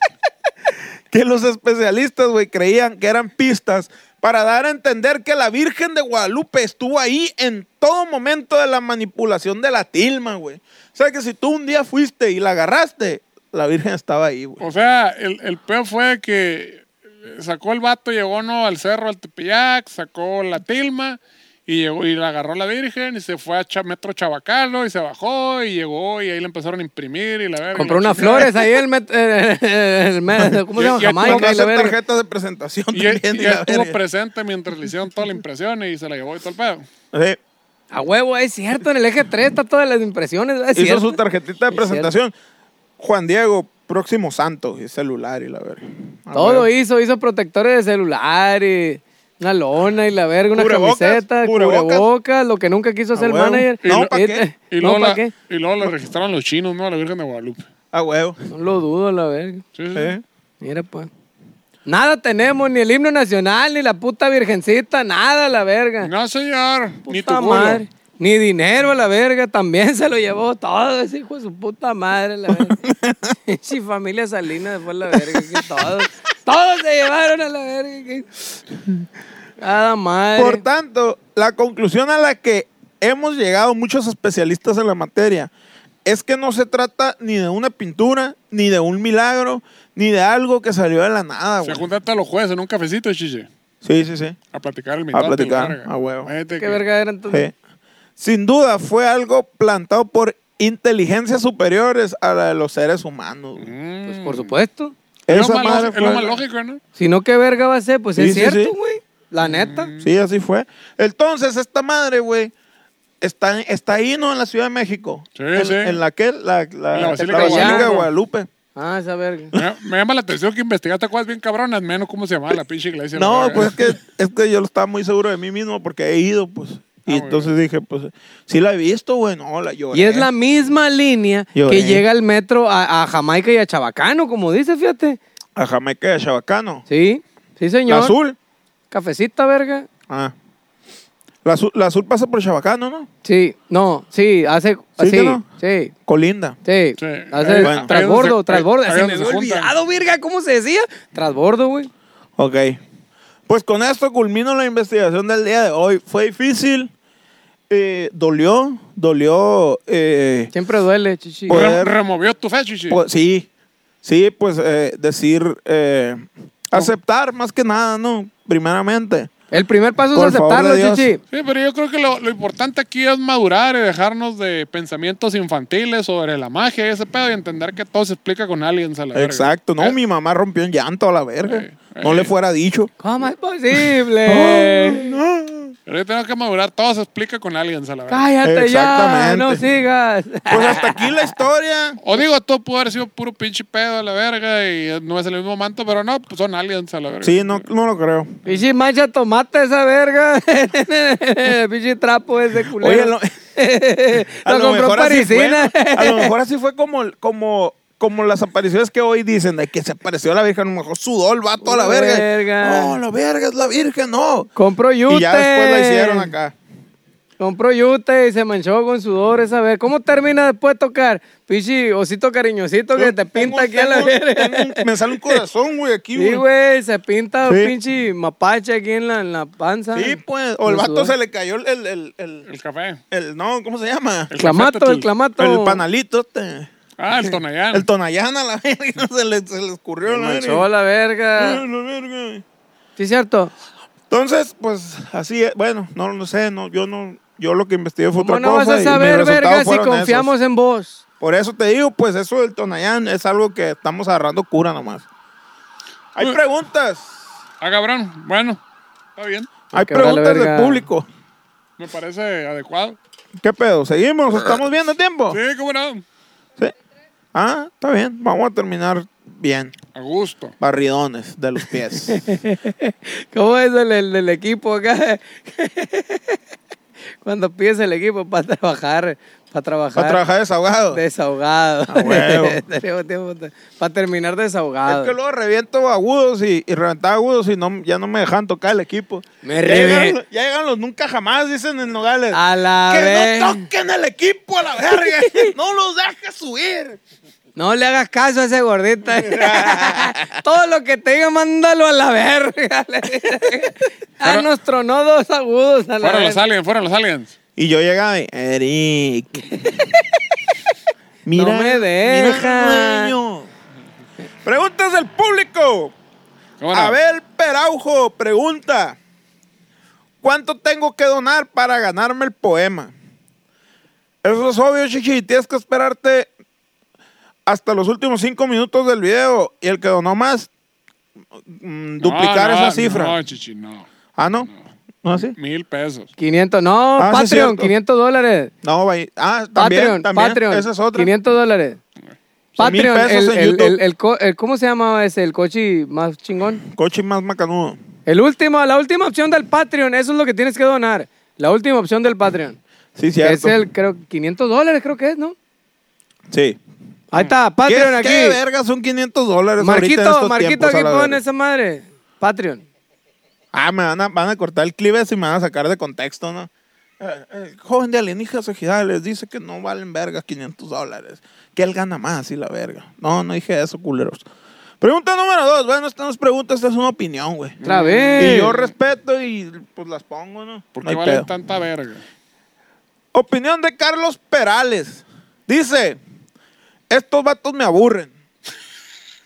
que los especialistas, güey, creían que eran pistas para dar a entender que la Virgen de Guadalupe estuvo ahí en todo momento de la manipulación de la tilma, güey. O sea, que si tú un día fuiste y la agarraste, la Virgen estaba ahí, güey. O sea, el, el peor fue que eh, sacó el vato, llegó no al cerro, al Tepeyac, sacó la tilma y llegó y la agarró la Virgen y se fue a Cha- Metro Chabacalo y se bajó y llegó y ahí le empezaron a imprimir y la verga. Compró y la unas chingada. flores ahí el, met- eh, el met- ¿Cómo se llama? Y- y- Vamos a Jamaica y la hacer verga. tarjetas de presentación Y él, también. y y él la estuvo verga. presente mientras le hicieron toda la impresión y se la llevó y todo el pedo. Sí. A huevo, es cierto, en el eje 3 está todas las impresiones, ¿verdad? es Hizo cierto. su tarjetita de Es cierto. presentación. Juan Diego, próximo santo, y celular y la verga. A Todo ver. hizo, hizo protectores de celular y Una lona y la verga, una Cubrebocas, camiseta, cubrebocas. cubrebocas, lo que nunca quiso hacer el huevo. manager. No, Y- ¿pa' qué? Y no, luego, ¿pa' la, qué? y luego la registraron los chinos, ¿no? A la Virgen de Guadalupe. A huevo. No lo dudo, la verga. Sí, sí. Sí. Mira, pues. Nada tenemos, ni el himno nacional, ni la puta virgencita, nada, la verga. No, señor. ni tu Puta culo. madre. Ni dinero a la verga, también se lo llevó todo ese hijo de su puta madre, la verga. si familia Salinas después la verga, que todos, todos se llevaron a la verga. que- Cada madre. Por tanto, la conclusión a la que hemos llegado muchos especialistas en la materia es que no se trata ni de una pintura, ni de un milagro, ni de algo que salió de la nada, Se güey. juntaste a los jueces en un cafecito, chiche. Sí, sí, sí. A platicar el A mitote. platicar, la verga. a huevo. Imagínate ¿Qué que- verga era entonces? Sí. Sin duda fue algo plantado por inteligencias superiores a la de los seres humanos. güey. Mm. Pues por supuesto. Es lo Esa más madre lógico- es lo fue- más lógico, ¿no? Si no, ¿qué verga va a ser? Pues Sí, es sí, cierto, sí. Mm. güey. La neta. Sí, así fue. Entonces, esta madre, güey, está, está ahí, ¿no? En la Ciudad de México. Sí, en, sí. en la que, la, la- En la Basílica la de Basílica de Guadalupe. Guadalupe. Ah, esa verga. Me, me llama la atención que investigaste cosas bien cabronas, menos cómo se llamaba la pinche iglesia. No, la pues es verga. que, es que yo estaba muy seguro de mí mismo porque he ido, pues. Y Ah, muy entonces dije, pues, sí la he visto, güey, no, la lloré. Y es la misma línea Lloré. que llega el metro a, a Jamaica y a Chabacano, como dice, fíjate. A Jamaica de Chabacano. Sí, sí, La señor. azul. Cafecita, verga. Ah. La azul, la azul pasa por Chabacano, ¿no? Sí, no, sí, hace. ¿Sí Sí, que no? sí. Colinda. Sí, Sí, hace ahí- bueno. ahí donde transbordo, se- transbordo. ahí Se me donde había se juntan. olvidado, verga, ¿cómo se decía? Transbordo, güey. Ok. Pues con esto culmino la investigación del día de hoy. Fue difícil. eh, dolió. Dolió. eh, Siempre duele, chichi. Pues- Re- removió tu fe, chichi. pues, sí. Sí, pues eh, decir. eh, aceptar más que nada, ¿no? Primeramente. el primer paso es por favor aceptarlo, de Dios. chichi. Sí, pero yo creo que lo, lo importante aquí es madurar y dejarnos de pensamientos infantiles sobre la magia y ese pedo y entender que todo se explica con aliens a la verga. Exacto. No, Eh, mi mamá rompió un llanto a la verga. Eh, eh. No le fuera dicho. ¿Cómo es Oh, posible? Pero yo tengo que madurar, todo se explica con aliens a la verga. Cállate ya, Exactamente. no sigas. Pues hasta aquí la historia. O digo, todo pudo haber sido puro pinche pedo a la verga y no es el mismo manto, pero no, pues son aliens a la verga. Sí, no, no lo creo. Pichi mancha tomate esa verga. Pichi trapo ese culero. Oye, lo- lo, compró en Parisina. fue, a lo mejor así fue como, como, como las apariciones que hoy dicen de que se apareció la Virgen, a lo mejor sudó el vato a la La verga. verga. No, la verga es la Virgen, no. Compró yute. Y ya después la hicieron acá. Compró yute y se manchó con sudor esa verga. ¿Cómo termina después de tocar? Pichi, osito cariñosito que te Tengo- pinta aquí a la tengo- verga. tengo un- Me sale un corazón, güey, aquí, Sí, güey. güey, se pinta Sí. un pinche mapache aquí en la, en la panza. Sí, pues. O el vato sudor. se le cayó el, el, el, el- El café. el- no, ¿cómo se llama? El clamato, el clamato. El panalito este. Ah, el Tonayán. El tonallana, la verga. Se le, se le escurrió la Manchó verga. la verga. Ay, la verga. Sí, cierto. Entonces, pues así es. Bueno, no lo sé, no, yo no, yo lo que investigué fue ¿Cómo otra no cosa. vas a y mis saber, resultados verga, si fueron esos. confiamos en vos? Por eso te digo, pues eso del Tonayán es algo que estamos agarrando cura nomás. Mm. Hay preguntas. Ah, cabrón. Bueno, está bien. Hay Pues que vale preguntas del verga. público. Me parece adecuado. ¿Qué pedo? ¿Seguimos? ¿Estamos bien de tiempo? Sí, cómo no. Sí. Ah, está bien. Vamos a terminar bien. A gusto. Barridones de los pies. ¿Cómo es el, el- el equipo acá? Cuando pides el equipo para trabajar, para trabajar. Para trabajar desahogado. Desahogado. A huevo. Tenemos tiempo de- para terminar desahogado. Es que luego reviento agudos y, y reventaba agudos y no, ya no me dejan tocar el equipo. Me ya, reven- llegan, los- ya llegan los nunca jamás, dicen en Nogales. A la que vez. no toquen el equipo a la verga. no los dejes subir. No le hagas caso a ese gordito. Todo lo que te diga, mándalo a la verga. a nuestro no dos agudos a la Fueron los verga. aliens, fueron los aliens. Y yo llegaba y, Eric. mira, No me deja. mira, dueño. Preguntas del público. ¿Cómo no? Abel Peraujo pregunta: ¿Cuánto tengo que donar para ganarme el poema? Eso es obvio, Chichi. Tienes que esperarte hasta los últimos cinco minutos del video. Y el que donó más, mm, No, duplicar no, esa cifra. No, chichi, no. Ah, no. ¿No así? Mil pesos. 500, no, Ah, sí, Patreon, cierto. 500 dólares. No, va- Ah, también. Patreon, también. Patreon. Esa es otra. 500 dólares. Son mil Patreon, pesos el, en el, YouTube. el- el co- el- ¿cómo se llama ese? El coche más chingón. Coche más macanudo. El último, la última opción del Patreon, eso es lo que tienes que donar. La última opción del Patreon. Sí, Que cierto. es el, creo, 500 dólares, creo que es, ¿no? Sí. Ahí está, ¿Qué, Patreon aquí. qué verga son 500 dólares ahorita en Marquito, estos Marquito, tiempos, a aquí la pon verga? esa madre. Patreon. Ah, me van a, van a cortar el clive y me van a sacar de contexto, ¿no? Eh, eh, joven de alienígenas ejidales dice que no valen verga 500 dólares. Que él gana más y la verga. No, no dije eso, culeros. Pregunta número dos. Bueno, esta no es pregunta, esta es una opinión, güey. Otra vez. Y yo respeto y pues las pongo, ¿no? ¿Por No qué hay valen pedo. tanta verga? Opinión de Carlos Perales. Dice, estos vatos me aburren.